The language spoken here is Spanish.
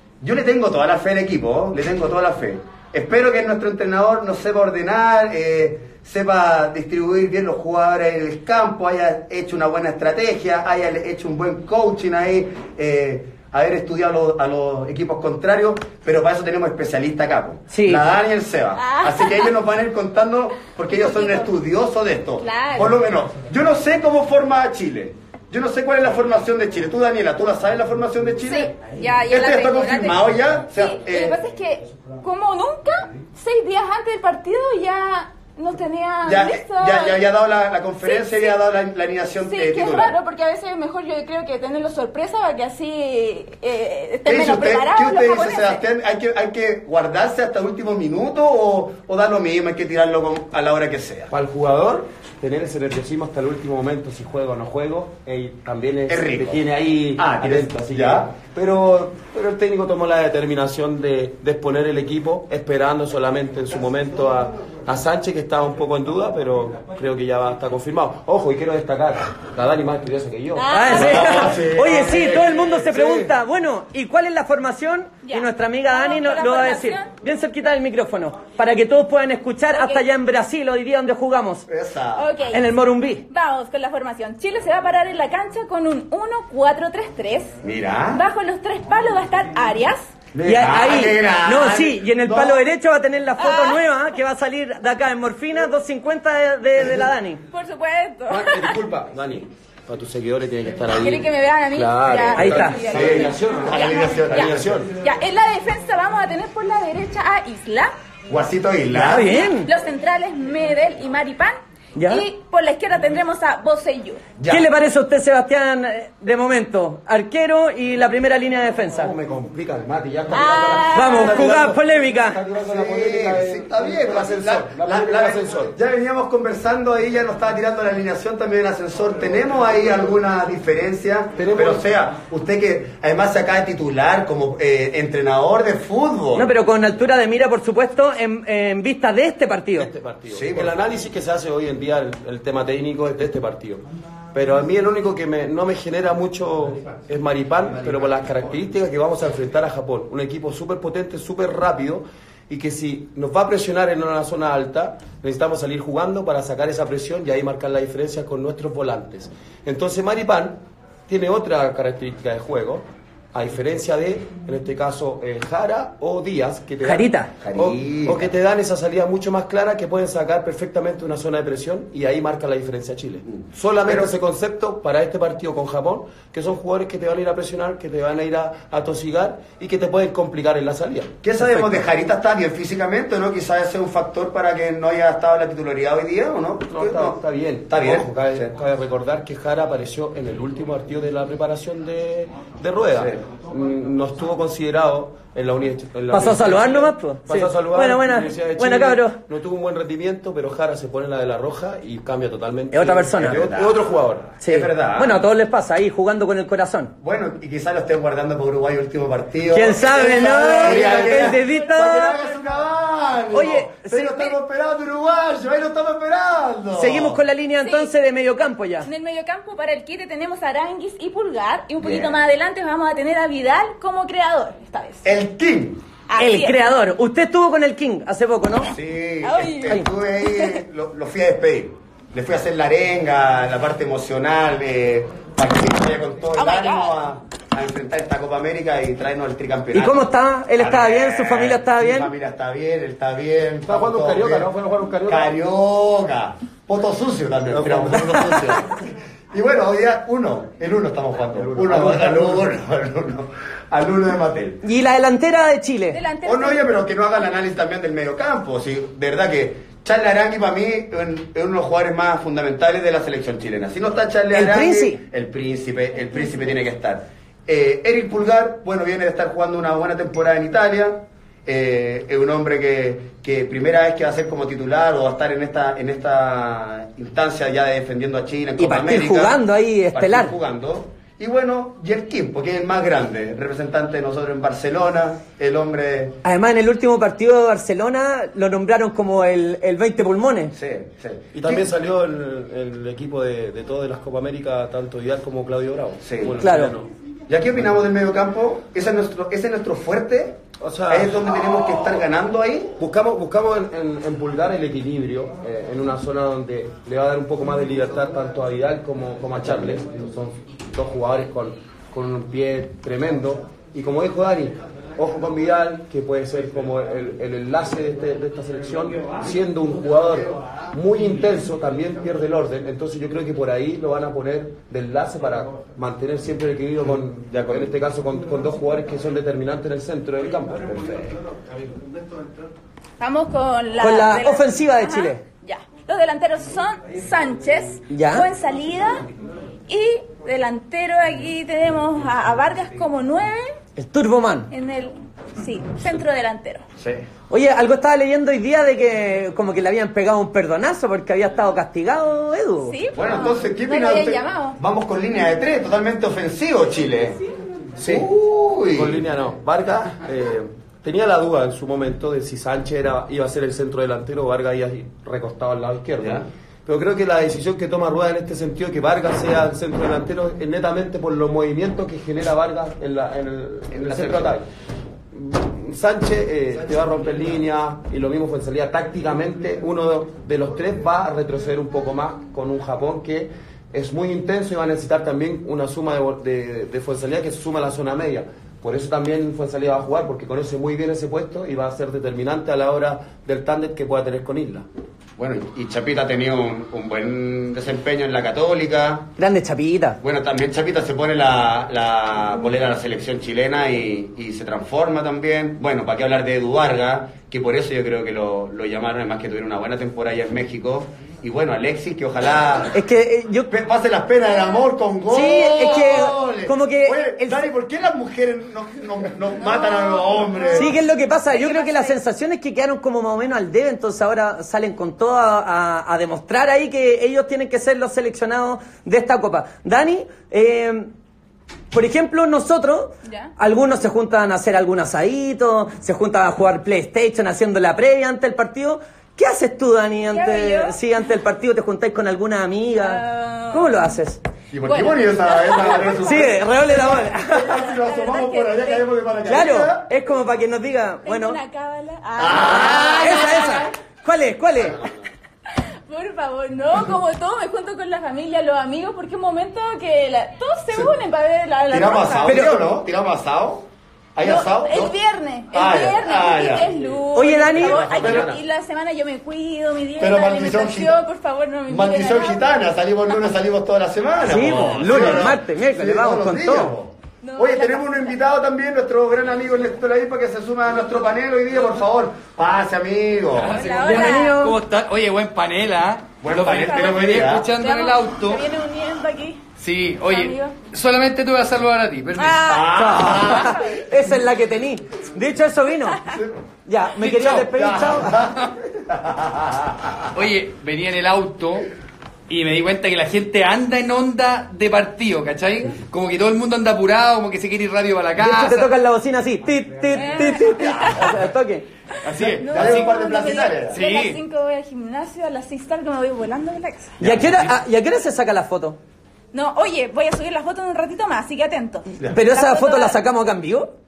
Yo le tengo toda la fe al equipo, le tengo toda la fe. Espero que nuestro entrenador nos sepa ordenar, eh, sepa distribuir bien los jugadores en el campo, haya hecho una buena estrategia, haya hecho un buen coaching ahí, eh, haber estudiado a los, a los equipos contrarios, pero para eso tenemos especialistas acá. Sí. La Dani y el Seba. Ah. Así que ellos nos van a ir contando porque ellos son estudiosos de esto. Claro. Por lo menos, yo no sé cómo forma a Chile. Yo no sé cuál es la formación de Chile. Tú, Daniela, ¿tú la sabes la formación de Chile? Sí, ya, ya ¿Este la está confirmado ya? O sea, sí, eh, lo que pasa es que, como nunca, seis días antes del partido ya nos tenían ya, listo. ya, ya había dado la, la conferencia Sí, y había sí. dado la, la alineación Sí, eh, que es titular. raro porque a veces es mejor yo creo que tenerlo sorpresa para que así eh, ¿Qué estén menos usted, preparados ¿Qué los usted dice. Sebastián? ¿Hay que, ¿Hay que guardarse hasta el último minuto o, o da lo mismo? Hay que tirarlo con- a la hora que sea. Para el jugador, tener ese nerviosismo hasta el último momento, si juego o no juego, eh, también es, Es rico. te tiene ahí Ah, ¿quieres- atento. Así ya? que- pero, pero el técnico tomó la determinación de, de exponer el equipo, esperando solamente en su momento a, a Sánchez, que estaba un poco en duda, pero creo que ya va, está confirmado. Ojo, y quiero destacar, la Dani más estudiosa que yo. Ah, Ah, sí. sí. Oye, sí, todo el mundo se Sí. pregunta, bueno, ¿y cuál es la formación? Ya. Y nuestra amiga Dani la lo va a decir. Bien cerquita del micrófono, para que todos puedan escuchar hasta allá en Brasil, hoy día donde jugamos, Esa. En el Morumbí. Vamos con la formación. Chile se va a parar en la cancha con un 1-4-3-3. Mira. Bajo los tres palos va a estar Arias. Y Ah, ahí, no, sí, y en el palo derecho va a tener la foto Ah. nueva que va a salir de acá en Morfina, 250 de, de- de la Dani. Por supuesto. Ah, eh, disculpa, Dani, para tus seguidores tienen que estar ahí. ¿Quieren que me vean a mí? Claro. Ya, Ahí está. Sí. Alineación, ¿no? A la alineación. Ya. Alineación. Ya, en la defensa vamos a tener por la derecha a Isla, Guasito Isla. Está bien. los centrales Medel y Maripán. Ya. Y por la izquierda tendremos a Boseyur. Ya. ¿Qué le parece a usted, Sebastián, eh, de momento? Arquero y la primera línea de defensa. ¿Cómo me complica el mate? Ya está Ah. la- Vamos, está jugada tirando- polémica. está tirando la Sí, polémica de- sí, está bien. del ascensor. La, La- polémica la- del ascensor. Ya veníamos conversando ahí, ya nos estaba tirando la alineación también del ascensor. ¿Tenemos ahí alguna diferencia? Tenemos- Pero o sea, usted que además se acaba de titular como eh, entrenador de fútbol. No, pero con altura de mira, por supuesto, en, en vista de este partido. este partido. Sí, el análisis que se hace hoy en el, tema técnico de este partido. Pero a mí el único que no me genera mucho es Maripán, pero por las características que vamos a enfrentar a Japón. Un equipo súper potente, súper rápido y que si nos va a presionar en una zona alta, necesitamos salir jugando para sacar esa presión y ahí marcar la diferencia con nuestros volantes. Entonces Maripán tiene otra característica de juego, a diferencia de, en este caso, eh, Jara o Díaz, que te dan- Jarita. o, Jarita. o que te dan esa salida mucho más clara que pueden sacar perfectamente una zona de presión y ahí marca la diferencia Chile. Solamente Pero- ese concepto para este partido con Japón, que son jugadores que te van a ir a presionar, que te van a ir a, a tosigar y que te pueden complicar en la salida. ¿Qué sabemos de Perfecto. Jarita? ¿Está bien físicamente o no? Quizás ese es un factor para que no haya estado en la titularidad hoy día o no. No, está, está bien. Está bien. Ojo, cabe, Sí. cabe recordar que Jara apareció en el último partido de la preparación de, de Rueda. Sí. No estuvo considerado en la universidad. Pasó a saludar nomás, pues. Pasó Sí. a saludar. La buena. Buena, cabro. No tuvo un buen rendimiento, pero Jara se pone la de la roja y cambia totalmente. Es otra persona. Es otro, jugador. Sí. Es verdad. Bueno, a todos les pasa ahí, jugando con el corazón. Bueno, y quizás lo estén guardando para Uruguay último partido. ¿Quién sabe, no? El caballo. Oye, Ahí sí, lo estamos esperando, uruguayo. Ahí lo estamos esperando. Seguimos con la línea Sí. entonces de mediocampo ya. En el mediocampo para el quite tenemos a Aranguis y Pulgar. Y un poquito Bien. más adelante vamos a tener a Vidal como creador esta vez. El King. Así el es. creador. Usted estuvo con el King hace poco, ¿no? Sí, Ay. est- estuve ahí, lo, lo fui a despedir. Le fui a hacer la arenga, la parte emocional, eh, para que vaya con todo el Oh ánimo a, a enfrentar esta Copa América y traernos el ¿Y tricampeonato. cómo está? ¿Él estaba bien? ¿Su familia estaba bien? Mi familia está bien, él está bien. Estaba jugando un carioca, bien. ¿no? Fueron a jugar un carioca. Carioca. Poto sucio también. No, poto sucio. Y bueno, hoy día uno, el uno estamos jugando. Uno, al uno, al uno, al uno de Matel. ¿Y la delantera de Chile? Delantero O no, oye, pero que no haga el análisis también del medio campo. Sí, de verdad que Charles Arangui para mí es un- es uno de los jugadores más fundamentales de la selección chilena. Si no está Charles ¿El Arangui, príncipe? el príncipe, el príncipe tiene que estar. Eh, Eric Pulgar, bueno, viene de estar jugando una buena temporada en Italia. Eh, es un hombre que, que primera vez que va a ser como titular o va a estar en esta en esta instancia ya de defendiendo a Chile en Y Copa partir América. jugando ahí, estelar. jugando. Y bueno, y el Kim, porque es el más grande, representante de nosotros en Barcelona, el hombre... Además, en el último partido de Barcelona lo nombraron como el, el 20 pulmones. Sí, sí. Y también salió el, el equipo de, de todas las Copa América, tanto Vidal como Claudio Bravo. Sí, Como claro. chileno. ¿Ya qué opinamos del medio campo? ¿Ese es nuestro, ese es nuestro fuerte? O sea- es donde tenemos que estar ganando ahí. Buscamos, buscamos en, en- el equilibrio eh, en una zona donde le va a dar un poco más de libertad tanto a Vidal como, como a Charles. Son dos jugadores con, con un pie tremendo. Y como dijo Dani, Ojo con Vidal, que puede ser como el, el enlace de, este- de esta selección, siendo un jugador muy intenso, también pierde el orden. Entonces yo creo que por ahí lo van a poner de enlace para mantener siempre el equilibrio con, en este caso, con, con dos jugadores que son determinantes en el centro del campo. Vamos con la, Con la ofensiva de Chile. Ya. Los delanteros son Sánchez, Ya. buen salida. Y delantero aquí tenemos a, a Vargas como nueve El Turboman. en el sí, centro delantero. Sí. Oye, algo estaba leyendo hoy día de que como que le habían pegado un perdonazo porque había estado castigado, Edu. Sí, Bueno, no, entonces, ¿qué no. Vamos con línea de tres, totalmente ofensivo Chile. Sí. Uy. Con línea no. Vargas eh, tenía la duda en su momento de si Sánchez era, iba a ser el centro delantero o Vargas iba recostado al lado izquierdo. Ya. Pero creo que la decisión que toma Rueda en este sentido, que Vargas sea el centro delantero, es netamente por los movimientos que genera Vargas en, la- en el, en el la centro ataque. Sánchez eh, te va a romper línea y lo mismo fue en salida tácticamente. Uno de, los tres va a retroceder un poco más con un Japón que es muy intenso y va a necesitar también una suma de, de, de Fuenzalía que se suma a la zona media. Por eso también Fuenzalía va a jugar, porque conoce muy bien ese puesto y va a ser determinante a la hora del tándem que pueda tener con Isla. Bueno, y Chapita ha tenido un, un buen desempeño en la Católica. Grande chapita. Bueno, también Chapita se pone la, la bolera a la selección chilena y, y se transforma también. Bueno, para qué hablar de Edu Vargas, que por eso yo creo que lo, lo llamaron, además que tuvieron una buena temporada allá en México. Y bueno, Alexis, que ojalá Es que eh, yo pase las penas del amor con goles. Sí, es que como que Oye, el- Dani, ¿por qué las mujeres nos no, nos matan a los hombres? Sí, ¿qué es lo que pasa? Yo ¿Qué creo que las sensaciones que quedaron como más o menos al debe, entonces ahora salen con todo a, a- a demostrar ahí que ellos tienen que ser los seleccionados de esta copa. Dani, eh, por ejemplo, nosotros, Ya. algunos se juntan a hacer algún asadito, se juntan a jugar PlayStation haciendo la previa ante el partido. ¿Qué haces tú, Dani, ante, sí, ante el partido? ¿Te juntáis con alguna amiga? Ah. ¿Cómo lo haces? ¿Y por qué Bueno. pones esa, esa, Sí, reole la bola. Si nos asomamos por allá, caemos de paracaídas. Claro, es como para que nos diga, bueno, una cábala. Ah, Ah, esa, esa. ¿Cuál es? ¿Cuál es? Por favor, no, como todo, me junto con la familia, los amigos, porque es un momento que la- todos se unen para ver la, la ¿Tiramos roja. asado, Pero- ¿sí no? ¿Tiramos asado? ¿Hay No, asado? El ¿No? viernes, el Ah, viernes, ah, ya. es lunes. Oye, Dani. y la semana yo me cuido, mi dieta, Pero la maldición alimentación, gitana. por favor, no me Maldición gitana, salimos lunes, salimos toda la semana. Sí, po. lunes, ¿Sí no? martes, miércoles, vamos todos con días, todo. po. No, Oye, tenemos un invitado también, nuestro gran amigo Néstor para que se suma a nuestro panel hoy día, por favor. Pase, amigo. Hola, hola. Bienvenido. ¿Cómo están? Oye, buen panel, ¿ah? Buen Lo panel, venía- escuchando en el auto. Se viene uniendo aquí. Sí, oye, Amigo. solamente te voy a saludar a ti, permiso. Ah, Ah, esa es la que tení. De hecho, eso vino. Ya, me Sí, quería chao. despedir, Ya. chao. Oye, venía en el auto y me di cuenta que la gente anda en onda de partido, ¿cachai? Como que todo el mundo anda apurado, como que se quiere ir rápido para la De hecho, te casa. tocan la bocina así. Tit, tit, tit, tit, tit. O sea, toque. Así es. no, hay un no, par de no, yo a las Sí. 5 voy al gimnasio, a las 6 tarde me voy volando de la casa. ¿Y a qué hora, a- y a qué hora se saca la foto? No, oye, voy a subir la foto en un ratito más, así que atento. ¿Pero esa La foto la foto- sacamos acá en vivo?